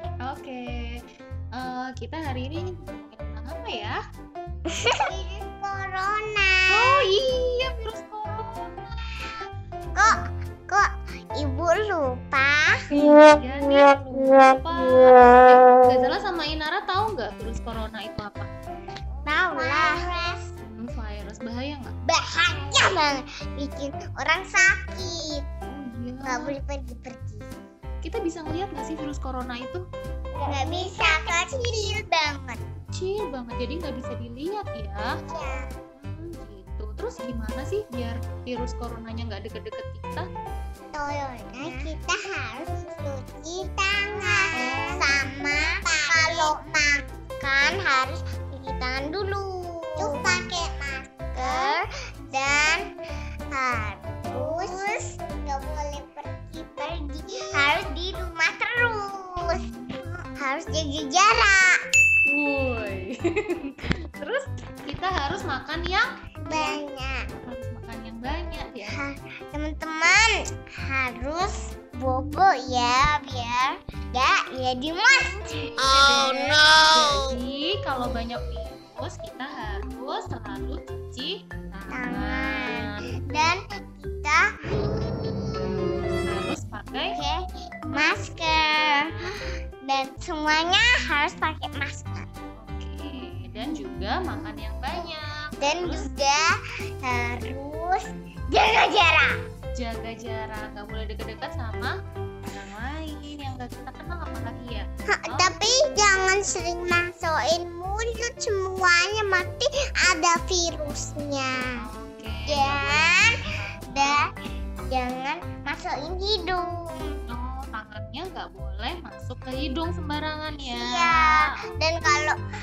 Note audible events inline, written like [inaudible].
Oke, Eh, kita hari ini ngomongin tentang apa ya? Virus corona. Oh iya, virus corona. Kok kok ibu lupa? Iya nih, lupa. Gazala sama Inara tahu nggak virus corona itu apa? Tahu lah. Hmm, virus bahaya nggak? Bahaya banget bikin orang sakit. Oh Gak iya. boleh pergi-pergi. Kita bisa ngeliat nggak sih virus corona itu Gak bisa kecil banget. kecil banget, jadi nggak bisa dilihat ya. Ya. Hmm, gitu. Terus gimana sih biar virus coronanya nggak deket-deket kita? Toyonya kita harus cuci tangan sama kalau makan harus cuci tangan dulu. Terus pakai masker dan harus nggak boleh pergi-pergi. Harus di rumah terus. Harus jaga jarak. Woi. [laughs] Terus kita harus makan yang Banyak. harus makan yang banyak ya. Ha- Teman-teman harus bobo ya biar ya jadi monster. Oh no. Jadi kalau banyak virus kita harus selalu cuci tangan, Dan kita harus pakai pakai masker dan semuanya harus pakai masker oke dan juga makan yang banyak, dan juga harus jaga jarak. jaga jarak, nggak boleh deket-deket sama orang lain yang nggak kita kenal apalagi ya. Ha, Tapi jangan sering masukin mulut semuanya mati ada virusnya. Oke. Iya. Dan dan jangan masukin hidung. Oh, tangannya nggak boleh masuk ke hidung sembarangan ya. Iya. dan kalau